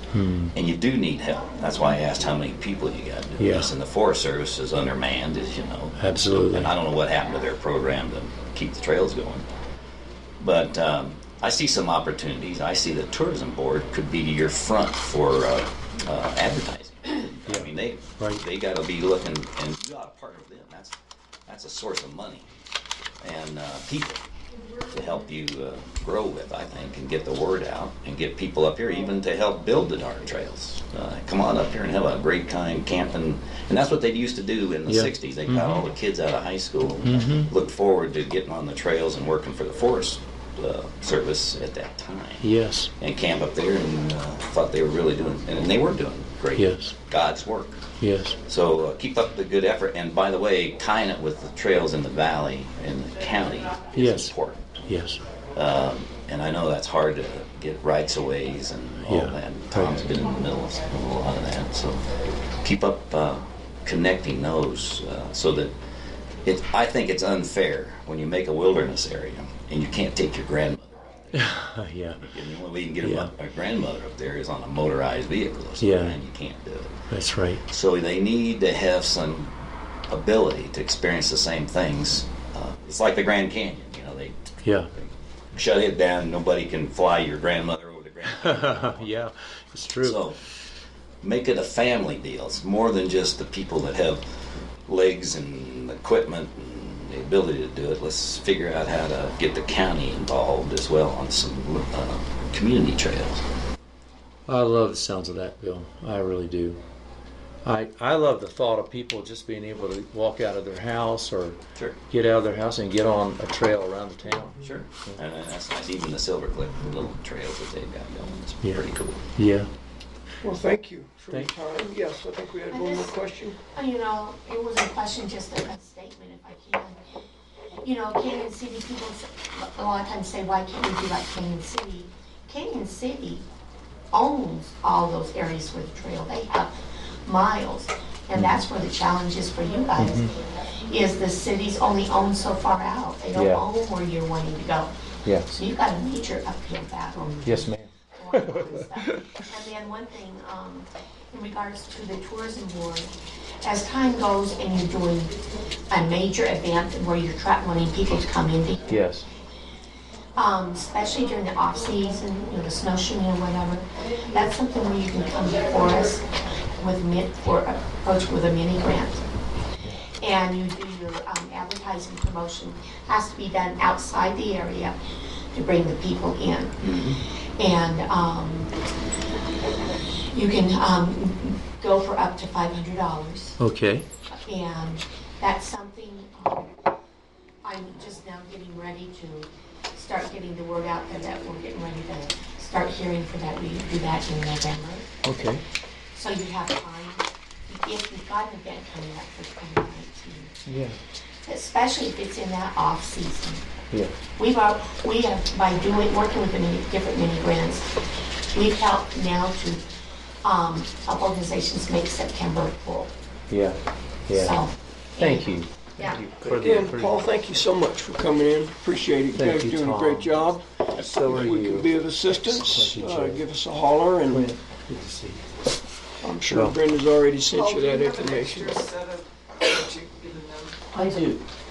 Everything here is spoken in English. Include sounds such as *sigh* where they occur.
Hmm. And you do need help. That's why I asked how many people you got doing Yeah. this. And the Forest Service is undermanned, as you know. Absolutely. And I don't know what happened to their program to keep the trails going. But um, I see some opportunities. I see the tourism board could be your front for uh, uh, advertising. I mean, they Right. they got to be looking, and you got to partner with them. That's that's a source of money and uh, people to help you uh, grow with, I think, and get the word out and get people up here, even to help build the darn trails. Uh, come on up here and have a great time camping, and that's what they used to do in the Yeah. Mm-hmm. '60s. They got all the kids out of high school, and looked forward to getting on the trails and working for the Forest uh, Service at that time Yes. and camp up there and uh, thought they were really doing, and they were doing great. Yes. God's work. Yes. So uh, keep up the good effort. And by the way, tying it with the trails in the valley and the county is Yes. important. Yes. Um, and I know that's hard to get rights of ways and all Yeah. that. Tom's been in the middle of a lot of that. So keep up uh, connecting those uh, so that it, I think it's unfair when you make a wilderness area and you can't take your grandmother. Uh, yeah. And the only way you can get a Yeah. mo- a grandmother up there is on a motorized vehicle or something, Yeah. and you can't do it. That's right. So they need to have some ability to experience the same things. Uh, it's like the Grand Canyon, you know, they Yeah. *laughs* shut it down. Nobody can fly your grandmother over the Grand Canyon. yeah. It's true. so make it a family deal. It's more than just the people that have legs and equipment and the ability to do it. Let's figure out how to get the county involved as well on some uh, community trails. I love the sounds of that, Bill. I really do. I I love the thought of people just being able to walk out of their house or Sure. get out of their house and get on a trail around the town. Sure. And uh, that's nice. Even the Silver Cliff, the little trails that they've got going, it's Yeah. pretty cool. Yeah. Well, thank you for your Thank- time. Yes, I think we had I one more just- question. Uh, You know, it was a question, just a a statement if I can. You know, Canyon City, people s- a lot of times say, why can't we be like Canyon City? Canyon City owns all those areas with trail. They have miles. And that's where the challenge is for you guys, is the cities only own so far out. They don't Yeah. own where you're wanting to go. Yes. So you got a major uphill battle Yes, ma'am. going on and stuff. And then one thing, um, in regards to the tourism board, as time goes and you're doing a major event where you're trying, wanting people to come in, to- Yes. um, especially during the off-season, you know, the snowshoeing or whatever, that's something where you can come before us with min, or approach with a mini grant. And you do your um, advertising promotion, has to be done outside the area to bring the people in. And, um, you can, um, go for up to five hundred dollars. Okay. And that's something um, I'm just now getting ready to start getting the word out there that we're getting ready to start hearing for that. We do that in November. Okay. So you have time, if you've got an event coming up for 2019, Yeah. especially if it's in that off-season. Yeah. We've, al- we have, by doing, working with the many, different mini grants, we've helped now to um, help organizations make September full. Yeah. So, Thank you. Yeah. Thank you for the- Again, for the- Paul, thank you so much for coming in. Appreciate it. You Thank guys you, doing a Tom. great job. So are If we you. can be of assistance, Thank you, uh, Jay. give us a holler, and Good to see you. I'm sure Well- Brenda's already sent you that Oh, you have an information. extra set of- that you've given them? I do.